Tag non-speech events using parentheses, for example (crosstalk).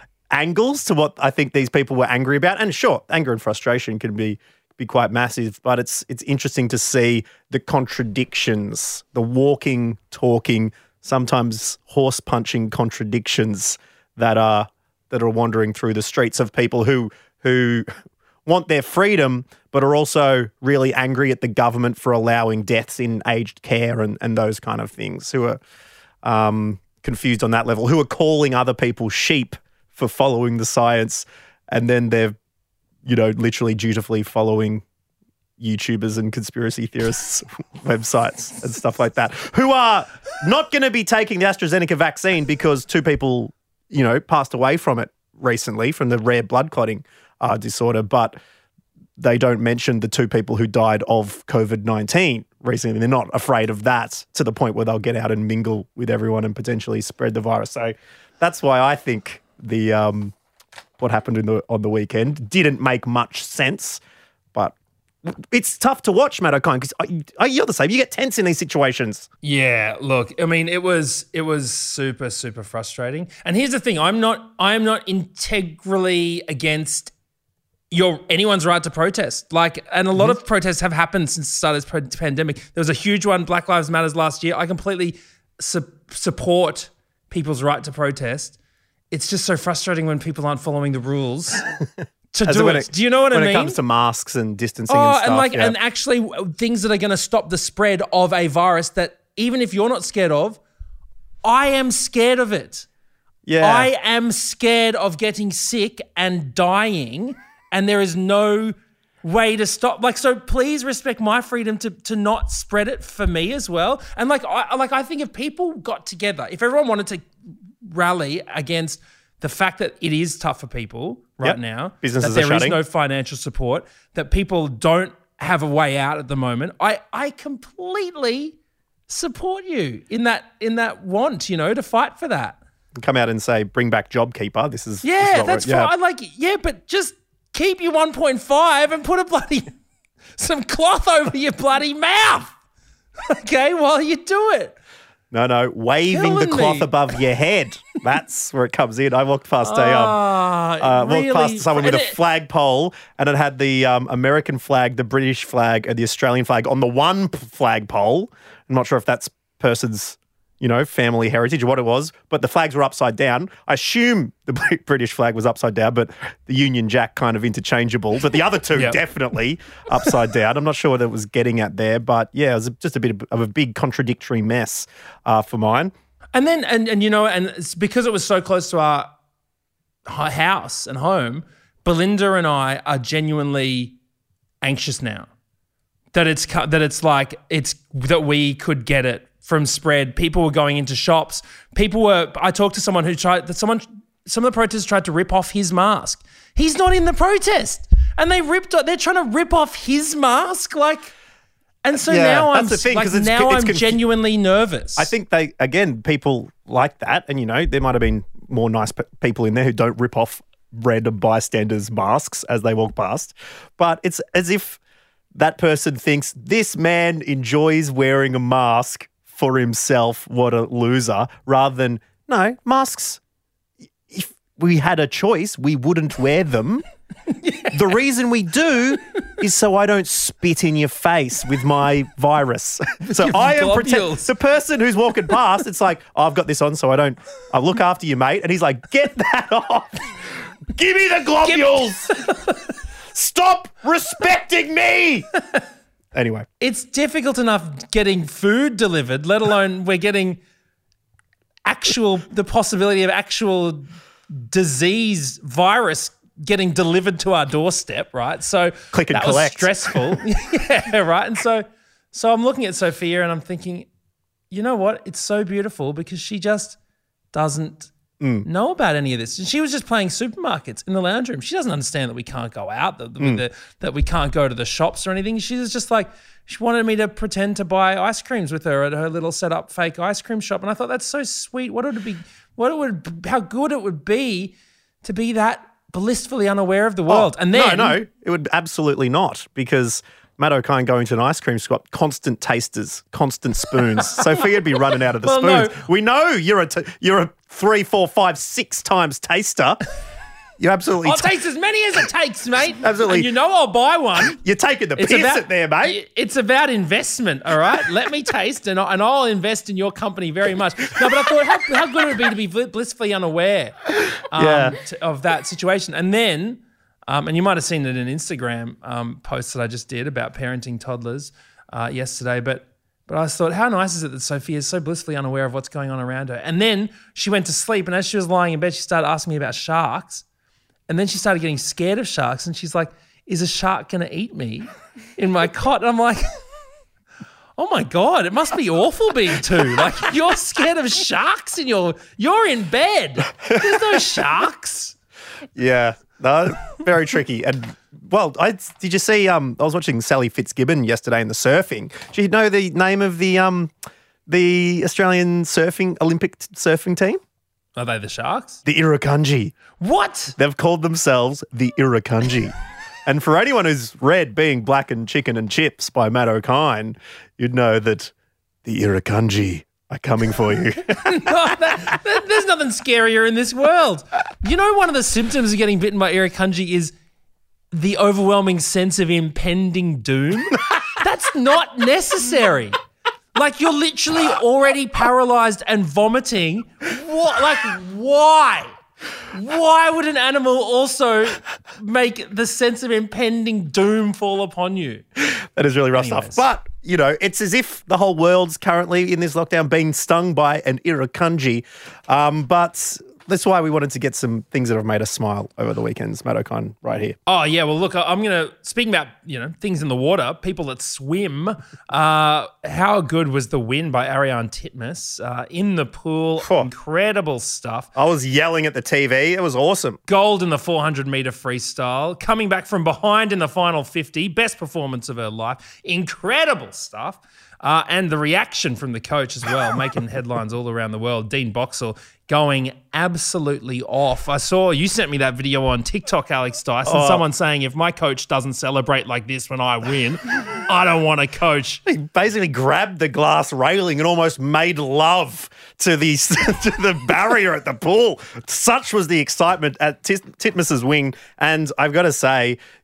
angles to what I think these people were angry about. And sure, anger and frustration can be be quite massive, but it's it's interesting to see the contradictions, the walking, talking, sometimes horse punching contradictions that are that are wandering through the streets of people who who want their freedom, but are also really angry at the government for allowing deaths in aged care and, and those kind of things, who are um, confused on that level, who are calling other people sheep for following the science, and then they're, you know, literally dutifully following YouTubers and conspiracy theorists' (laughs) websites and stuff like that, who are not going to be taking the AstraZeneca vaccine because two people, you know, passed away from it recently from the rare blood clotting uh, disorder, but they don't mention the two people who died of COVID 19 recently. They're not afraid of that to the point where they'll get out and mingle with everyone and potentially spread the virus. So that's why I think the um, what happened in the, on the weekend didn't make much sense. But it's tough to watch, Matt O'Kine, because you're the same. You get tense in these situations. Yeah, look, I mean, it was it was super super frustrating. And here's the thing: I'm not I'm not integrally against your anyone's right to protest. Like, and a lot of mm-hmm. protests have happened since the start of this pandemic. There was a huge one, Black Lives Matters last year. I completely su- support people's right to protest. It's just so frustrating when people aren't following the rules (laughs) to As do when it. Do you know what I mean? when it comes to masks and distancing Oh, and stuff. and like, yeah. and actually, things that are going to stop the spread of a virus that even if you're not scared of, I am scared of it. yeah. I am scared of getting sick and dying, and there is no way to stop. Like, so please respect my freedom to to not spread it for me as well. And like, I like I think if people got together, if everyone wanted to rally against the fact that it is tough for people right Yep. now, Businesses that there is no financial support, that people don't have a way out at the moment, I I completely support you in that in that want, you know, to fight for that. Come out and say, bring back JobKeeper. This is this is Yeah, that's. Yeah. fine. Like, yeah, but just keep your 1.5 and put a bloody (laughs) some cloth over your bloody mouth. (laughs) Okay, while you do it. No, no, waving the cloth me. above your head. That's where it comes in. I walked past a um, Ah, uh, really walked past someone with a flagpole, and it had the um, American flag, the British flag, and the Australian flag on the one p- flagpole. I'm not sure if that's person's, you know, family heritage what it was, but the flags were upside down. I assume the (laughs) British flag was upside down, but the Union Jack kind of interchangeable. But the other two Yep. definitely upside down. I'm not sure what it was getting at there, but yeah, it was just a bit of a big contradictory mess uh, for mine. And then, and and you know, and it's because it was so close to our house and home. Belinda and I are genuinely anxious now that it's that it's like it's that we could get it from spread. People were going into shops. People were. I talked to someone who tried. That someone. Some of the protesters tried to rip off his mask. He's not in the protest, and they ripped. They're trying to rip off his mask, like. And so Yeah, now I'm thing, like it's- now it's I'm confu- genuinely nervous. I think they again people like that, and you know there might have been more nice p- people in there who don't rip off random bystanders' masks as they walk past, but it's as if that person thinks this man enjoys wearing a mask for himself. What a loser! Rather than no masks. If we had a choice, we wouldn't wear them. (laughs) The reason we do is so I don't spit in your face with my virus. (laughs) so I am protect globules. the person who's walking past. It's like oh, I've got this on, so I don't. I look after you, mate. And he's like, get that (laughs) off. Give me the globules. Stop respecting me. Anyway, it's difficult enough getting food delivered, let alone we're getting actual the possibility of actual disease virus getting delivered to our doorstep, right? So Click and that was stressful. (laughs) (laughs) yeah, right. And so so I'm looking at Sophia and I'm thinking, you know what? It's so beautiful because she just doesn't Mm. know about any of this. And she was just playing supermarkets in the lounge room. She doesn't understand that we can't go out, that, Mm. that, that we can't go to the shops or anything. She was just like, she wanted me to pretend to buy ice creams with her at her little set up fake ice cream shop. And I thought that's so sweet. What would it be? What it would? How good it would be to be that blissfully unaware of the world. and then Oh, no, no, it would absolutely not because Matt O'Kine going to an ice cream shop, constant tasters, constant spoons. Sophia'd be running out of the Well, no. spoons. We know you're a t- you're a three, four, five, six times taster. You absolutely I'll ta- take as many as it takes, mate. (laughs) Absolutely. And you know I'll buy one. you're taking the It's piss about at there, mate. It's about investment, all right. Let me taste, and, I- and I'll invest in your company very much. No, but I thought how, how good it would be to be blissfully unaware um, Yeah. to- of that situation, and then, um, and you might have seen it in Instagram um, posts that I just did about parenting toddlers uh, yesterday, but. But I thought, how nice is it that Sophia is so blissfully unaware of what's going on around her? And then she went to sleep, and as she was lying in bed, she started asking me about sharks. And then she started getting scared of sharks, and she's like, "Is a shark going to eat me in my (laughs) cot?" And I'm like, "Oh my god, it must be awful being two. Like (laughs) you're scared of sharks, and you're you're in bed. There's no sharks." Yeah, no, very tricky. And well, I did you see? Um, I was watching Sally Fitzgibbon yesterday in the surfing. Do you know the name of the um, the Australian surfing Olympic t- surfing team? Are they the sharks? The Irukandji. What? They've called themselves the Irukandji. and for anyone who's read Being Black and Chicken and Chips by Matt O'Kine, you'd know that the Irukandji are coming for you. (laughs) That- that- there's nothing scarier in this world. You know, one of the symptoms of getting bitten by irukandji is the overwhelming sense of impending doom. (laughs) That's not necessary. Like you're literally already paralyzed and vomiting. What? Like why? Why would an animal also make the sense of impending doom fall upon you? That is really rough Anyways. stuff. But, you know, it's as if the whole world's currently in this lockdown being stung by an irukandji. Um, but that's why we wanted to get some things that have made us smile over the weekends. Matt O'Kine, right here. Oh yeah, well look, I'm gonna speaking about you know things in the water, people that swim. Uh, how good was the win by Ariarne Titmus uh, in the pool? Oh. Incredible stuff. I was yelling at the TV. It was awesome. Gold in the 400 meter freestyle, coming back from behind in the final 50, best performance of her life. Incredible stuff. Uh, and the reaction from the coach as well, (laughs) making headlines all around the world. Dean Boxall going absolutely off. I saw you sent me that video on TikTok, Alex Dyson. Oh. Someone saying, if my coach doesn't celebrate like this when I win, I don't want to coach. (laughs) He basically grabbed the glass railing and almost made love to the (laughs) to the barrier at the pool. Such was the excitement at Tit- Titmus's wing, and I've got to say,